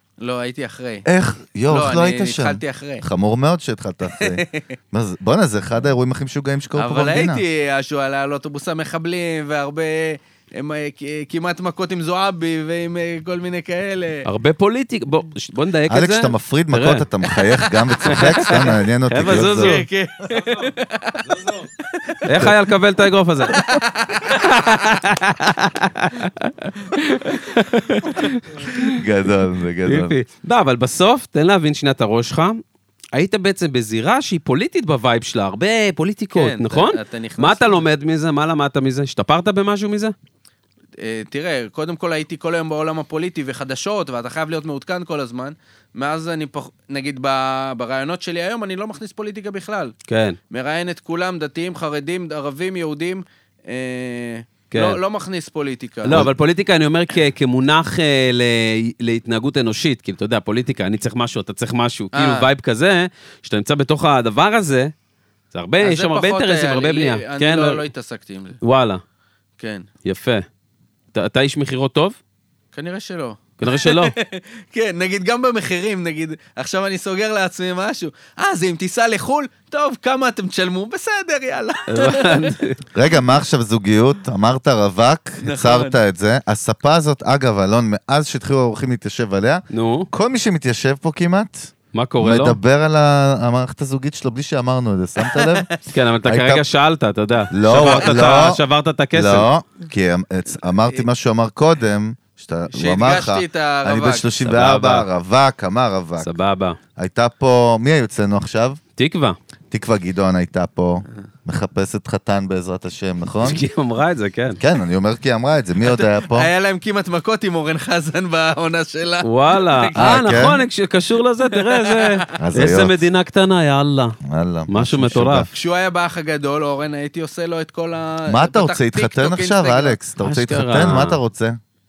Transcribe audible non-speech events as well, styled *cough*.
לא, הייתי אחרי. איך? אה, יואו, איך לא היית שם? אני התחלתי אחרי. חמור מאוד שהתחלת *laughs* אחרי. מה זה- בוא'נה, זה אחד האירועים הכי משוגעים שקרו פה אבל במדינה. הייתי אה, שהוא עלה על אוטובוס המחבלים, והרבה... הם אה, כ- כמעט מכות עם זועבי ועם אה, כל מיני כאלה. הרבה פוליטיקה, בוא ש- בוא נדייק את זה. אלכס, כשאתה מפריד תראה. מכות, אתה מחייך גם וצוחק, סתם מעניין אותי. חבר'ה, כאילו, זוזו. זה- כן, כן. איך היה לקבל את האגרוף *laughs* הזה? כן, גדול, זה גדול. יופי. לא, אבל בסוף, תן להבין שנייה את הראש שלך. היית בעצם בזירה שהיא פוליטית בווייב שלה, הרבה פוליטיקות, כן, אתה- נכון? אתה נכנס מה אתה לזה. לומד מזה? מה למדת מזה? השתפרת במשהו מזה? אה, תראה, קודם כל הייתי כל היום בעולם הפוליטי וחדשות, ואתה חייב להיות מעודכן כל הזמן. מאז אני פח... נגיד ב... ברעיונות שלי היום, אני לא מכניס פוליטיקה בכלל. כן. מראיין את כולם, דתיים, חרדים, ערבים, יהודים. אה... כן. כן. לא, לא מכניס פוליטיקה. לא, אבל פוליטיקה, אני אומר כ- כמונח אה, ל- להתנהגות אנושית, כאילו, אתה יודע, פוליטיקה, אני צריך משהו, אתה צריך משהו, אה. כאילו וייב כזה, שאתה נמצא בתוך הדבר הזה, זה הרבה, אז יש זה שם הרבה פחות אינטרסים, היה הרבה לי. בנייה. אני כן, לא, לא- לא התעסקתי עם זה, וואלה, כן. יפה. אתה- אתה איש מכירות טוב? כנראה שלא. כנראה *laughs* שלא. כן, נגיד גם במחירים, נגיד, עכשיו אני סוגר לעצמי משהו. אה, זה אם תיסע לחו"ל? טוב, כמה אתם תשלמו? בסדר, יאללה. לא, רגע, מה עכשיו זוגיות? אמרת רווק, נכון. הצהרת את זה. הספה הזאת, אגב, אלון, מאז שהתחילו האורחים להתיישב עליה, נו, כל מי שמתיישב פה כמעט, מה קורה לו? מדבר על ה- המערכת הזוגית שלו בלי שאמרנו את זה, שמת *laughs* לב? כן, אבל אתה הייתה- כרגע שאלת, אתה יודע. לא, שברת את ה- לא. שברת את הכסף. לא, כי אמ- הצ- אמרתי מה שהוא אמר קודם, שאתה- הוא אמר לך, אה, שהדגשתי את הרווק. אני בן 34, סבבה. רווק, אמר רווק. סבבה. הייתה פה, מי היו אצלנו עכשיו? *laughs* תקווה. אה. תקווה גדעון הייתה פה, מחפשת חתן בעזרת השם, נכון? כי היא אמרה את זה, כן. כן, אני אומר כי היא אמרה את זה, מי עוד היה פה? היה להם כמעט מכות עם אורן חזן בעונה שלה. וואלה, אה, אה, כן? נכון, כשקשור לזה, תראה *laughs* איזה- אז איזה היות. מדינה קטנה, יאללה. וואלה. משהו מטורף. כשהוא היה באח הגדול, אורן, הייתי עושה לו את כל ה... מה אתה פתח רוצה, טיקטוק, להתחתן עכשיו, אינסטגרם. אלכס? אתה רוצה אשכרה. להתחתן? מה אתה רוצה?